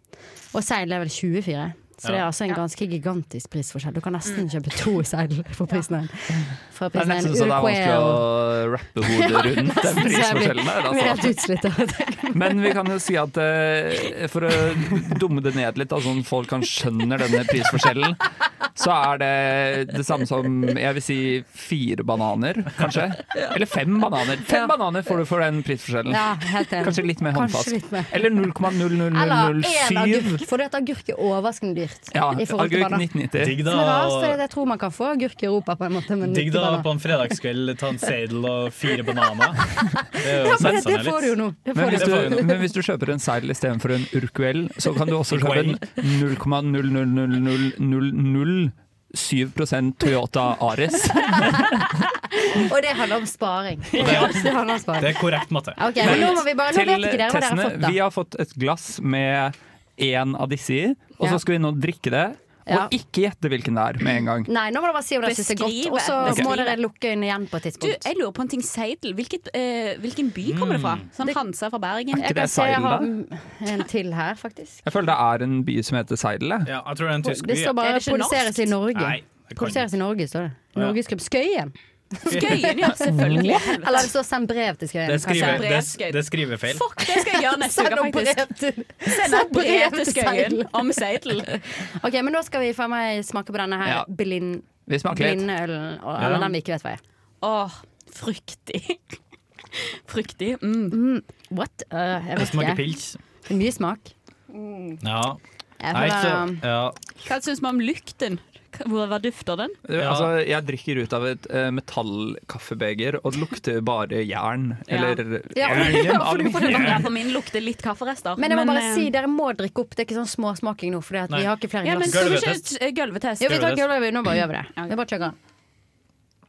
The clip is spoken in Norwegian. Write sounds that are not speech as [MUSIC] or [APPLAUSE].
Og seil er vel 24. Så det er Ja. altså en ganske gigantisk prisforskjell. Du kan nesten kjøpe to seil for prisen av en. For Det er prisen av nesten en så det er vanskelig Uruguay- å rappe hodet rundt den nesten sånn [LAUGHS] så jeg prisforskjellen blir- der. blir Altså. helt utslitt av [LAUGHS] det. Men vi kan jo si at eh, for å dumme det ned litt, da, sånn folk kan skjønner denne prisforskjellen, så er det det samme som jeg vil si fire bananer, kanskje. Eller fem bananer. Fem bananer får du for den prisforskjellen. Ja, helt enig. Kanskje litt mer Kanskje håndfast. litt mer. Eller Eller én 0,00007. agurk, for det at agurk er overraskende dyrt. Ja, i forhold til agurk banan. 1990. Digg da, Som er rart, og- for jeg tror man kan få agurk i Europa på en måte. Men Digg ikke da banan. på en fredagskveld ta en seidel og fire bananer. Det er jo [LAUGHS] Ja, sette men seg det ned får litt. du jo nå. Det Men får hvis, du. du, men hvis du kjøper en seil istedenfor en urquell, så kan du også kjøpe en 0,0000007 Toyota Ares. Og det handler om sparing. Ja. Det handler om sparing. Det er korrekt matte. Ok, men nå må vi bare, nå Til vet ikke dere hva dere har testene, fått da. vi har fått et glass med én av disse i, og Ja. så skal vi nå drikke det. Ja. Og ikke gjette hvilken det er med en gang. Nei, nå må dere bare si om dere syns det er godt, Beskrive. og så må Beskrive. dere lukke øynene igjen på et Du, tidspunkt. jeg lurer på en ting. Seidel. Hvilket, eh, hvilken by kommer det fra? Mm. Sånn Hansa fra Bergen? Er ikke Jeg kan det se jeg Seidel, har, da? mm, en til her, faktisk. Jeg føler det er en by som heter Seidel. jeg. Ja, jeg tror det er en tysk by. Det står bare 'produseres i Norge'. Nei, det kan produseres i Norge, står det. Ja. Norgesgruppen Skøyen. Skøyen, ja, selvfølgelig. Eller det står 'send brev til Skøyen'. Det kanskje. skriver, det, det skriver feil. Fuck, det skal jeg gjøre neste Send uke, noen brev faktisk. til- Send send et brev til Skøyen Seidel. om Seidel. Ok, men da skal vi faen meg smake på denne her Ja. blind, Vi smaker litt. blindølen, og- Ja. eller den vi ikke vet hva er. Åh, fruktig. [LAUGHS] Fruktig. Mm. What? Uh, jeg Det vet smaker ikke. pils. Det er Mye smak. Ja. Jeg øh, Nei, føler- så- ja. Hva syns man om lukten? Hvor- Hva dufter den? Altså, jeg drikker ut av et eh, metallkaffebeger, og det lukter bare jern. Eller Ja. [LAUGHS] jern, Ja, for du får det aluminium. ja, for min lukter litt kafferester. Men jeg må bare eh, si, dere må drikke opp. Det er ikke sånn småsmaking nå, for vi Nei. har ikke flere ja, men glass. skal vi ikke eh, gulvetest? Jo, vi tar gulvet, nå bare gjør vi det. Vi bare kjører.